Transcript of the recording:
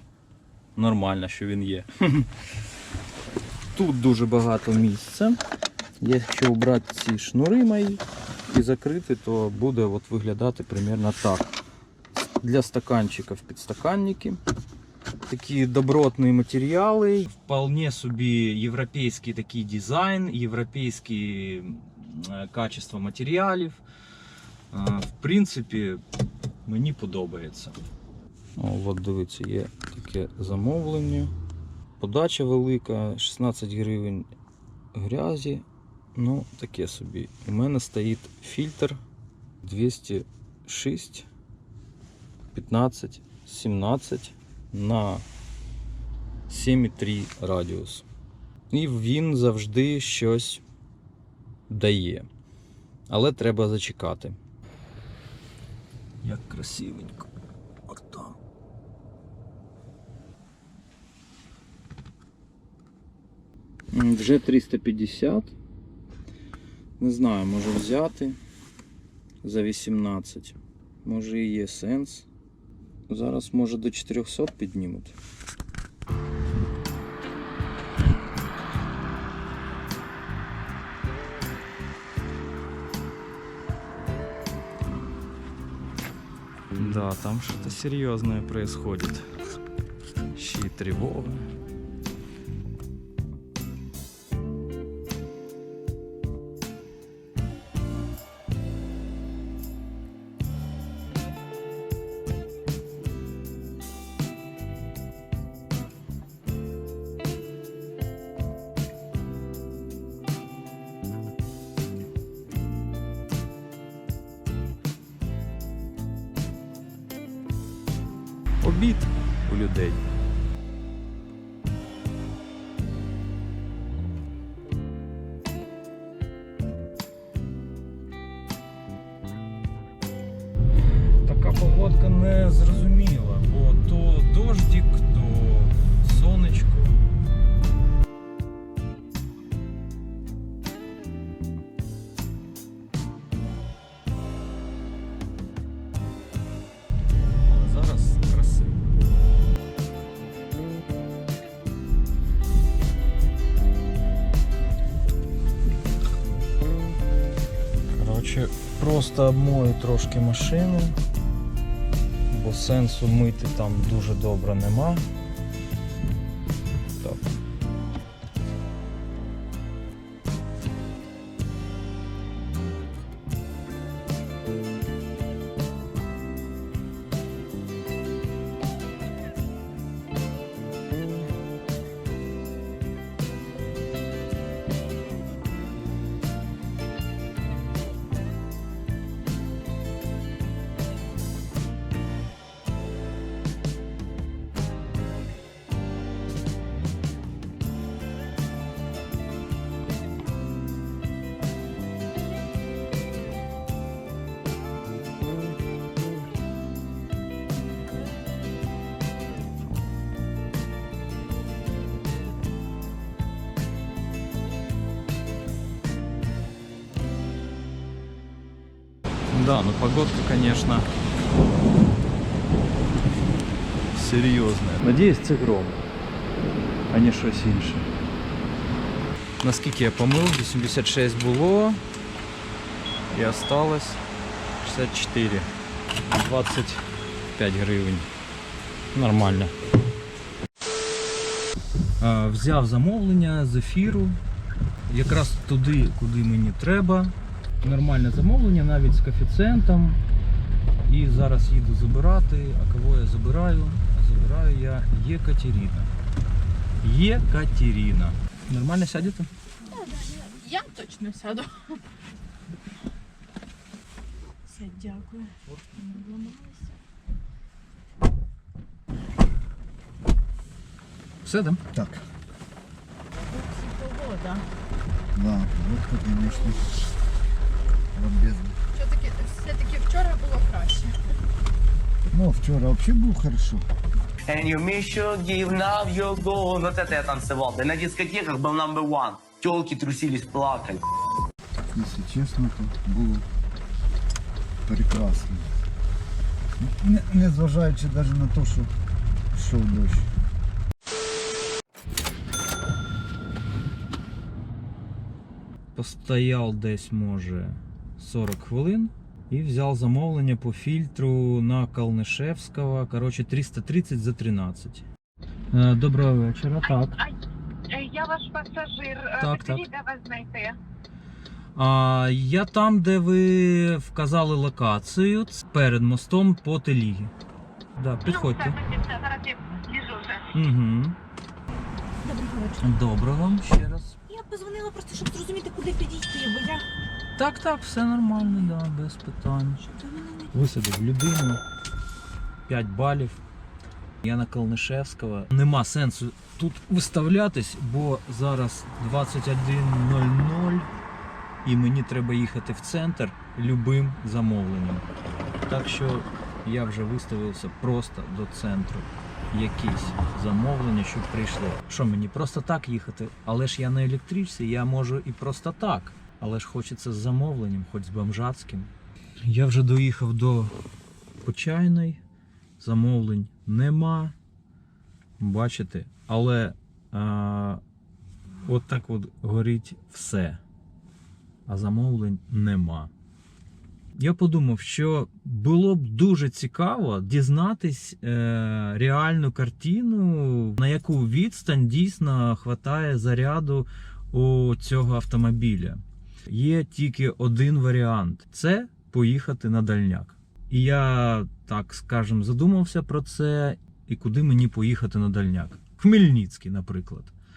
нормально, що він є. Тут дуже багато місця. Якщо обрати ці шнури мої і закрити, то буде от виглядати примерно так. Для стаканчиків підстаканники. Такі добротні матеріали. Вполне собі європейський такий дизайн, європейські е, качество матеріалів. Е, В принципі, мені подобається. О, от дивіться, є таке замовлення. Подача велика, 16 гривень грязі. Ну, таке собі. У мене стоїть фільтр 206, 15, 17 на 7,3 радіус. І він завжди щось дає. Але треба зачекати. Як красивенько. Отак. Вже 350. Не знаю, може взяти за 18. Може і є сенс. Зараз може до 400 піднімуть. Да, там что-то серьезное происходит. Й тревога. Не зрозуміла, бо то дождик, то сонечко. Просто обмою трошки машину, бо сенсу мити там дуже добре нема. Так. да, ну погодка, конечно, серьезная. Надеюсь, це гром, а не щось інше. Я помыл, 86 было и осталось 64, 25 гривен, Нормально. А, взяв замовлення з ефіру, якраз туди, куди мені треба. Нормальне замовлення, навіть з коефіцієнтом. І зараз їду забирати. А кого я забираю? А забираю я Єкатерина. Єкатерина. Нормально сядете? Я точно сяду. Все, дякую. Зламалася. Сидим. Так, Погода. да, водка, конечно. Все-таки, все-таки вчора було краще. Ну, вчора вообще був хорошо. And you miss your give, now you go. Вот это я танцевал. Да на дискотеках был number one. Телки трусились, плакали. Якщо чесно, то було прекрасно. Не, не зважаючи навіть на те, що йшов дощ. Постояв десь, може, 40 хвилин і взяв замовлення по фільтру на Калнишевського. Коротше, 330 за 13. Е, Доброго вечора. Так. Е, Я ваш пасажир. Е, Так, Підкажіть, де вас знайти? А, я там, де ви вказали локацію, ц- перед мостом по Телігі. Да, підходьте. Ну, все, зараз я біжу вже. Угу. Доброго вечора. Доброго ще раз. Я позвонила просто, щоб зрозуміти, куди підійти, бо я. Так, так, все нормально, да, без питань. Висадив людину 5 балів. Я на Калнишевського. Нема сенсу тут виставлятись, бо зараз 21.00 і мені треба їхати в центр любим замовленням. Так що я вже виставився просто до центру. Якісь замовлення, щоб прийшло. Що мені просто так їхати? Але ж я на електричці, я можу і просто так. Але ж хочеться з замовленням, хоч з бомжацьким. Я вже доїхав до Почайної, замовлень нема. Бачите, але а, от так от горить все, а замовлень нема. Я подумав, що було б дуже цікаво дізнатись е, реальну картину, на яку відстань дійсно хватає заряду у цього автомобіля. Є тільки один варіант це поїхати на дальняк. І я, так скажем, задумався про це, і куди мені поїхати на дальняк. Хмельницький, наприклад.